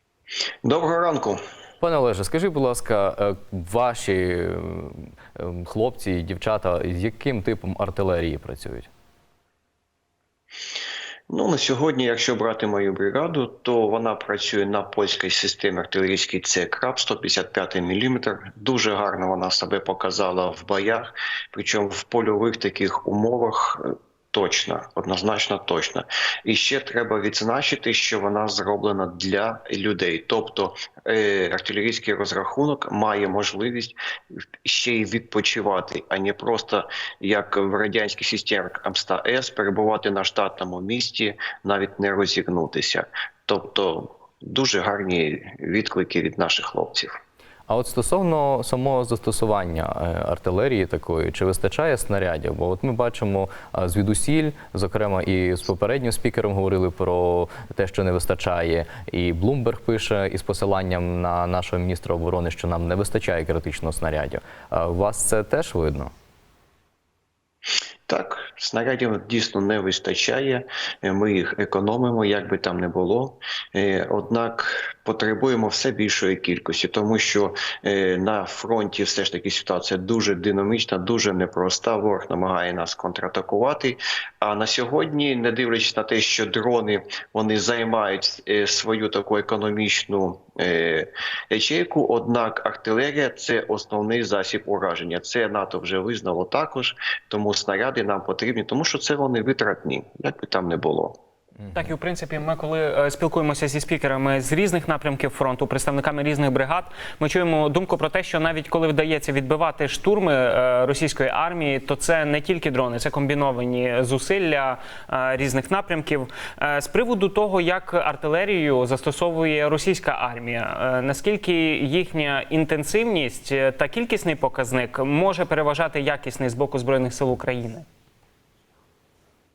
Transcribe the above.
Доброго ранку. Пане Олеже, скажіть, будь ласка, е, ваші е, хлопці і дівчата з яким типом артилерії працюють? Ну на сьогодні, якщо брати мою бригаду, то вона працює на польській системі артилерійській це краб 155 мм. Дуже гарно вона себе показала в боях, причому в польових таких умовах. Точно, однозначно точно. І ще треба відзначити, що вона зроблена для людей. Тобто е, артилерійський розрахунок має можливість ще й відпочивати, а не просто як в радянській системі АМСТА-С перебувати на штатному місці, навіть не розігнутися. Тобто дуже гарні відклики від наших хлопців. А от стосовно самого застосування е, артилерії такої, чи вистачає снарядів? Бо от ми бачимо е, звідусіль, зокрема, і з попереднім спікером говорили про те, що не вистачає. І Блумберг пише із посиланням на нашого міністра оборони, що нам не вистачає критично снарядів. У вас це теж видно? Так, снарядів дійсно не вистачає. е, Ми їх економимо, як би там не було. Е, Однак потребуємо все більшої кількості, тому що е, на фронті все ж таки ситуація дуже динамічна, дуже непроста. Ворог намагає нас контратакувати. А на сьогодні, не дивлячись на те, що дрони вони займають свою таку економічну ячейку, однак артилерія це основний засіб ураження. Це НАТО вже визнало також, тому снаряди нам потрібні, тому що це вони витратні, як би там не було. Так, і в принципі, ми коли е, спілкуємося зі спікерами з різних напрямків фронту, представниками різних бригад, ми чуємо думку про те, що навіть коли вдається відбивати штурми е, російської армії, то це не тільки дрони, це комбіновані зусилля е, різних напрямків. З приводу того, як артилерію застосовує російська армія, наскільки їхня інтенсивність та кількісний показник може переважати якісний з боку збройних сил України?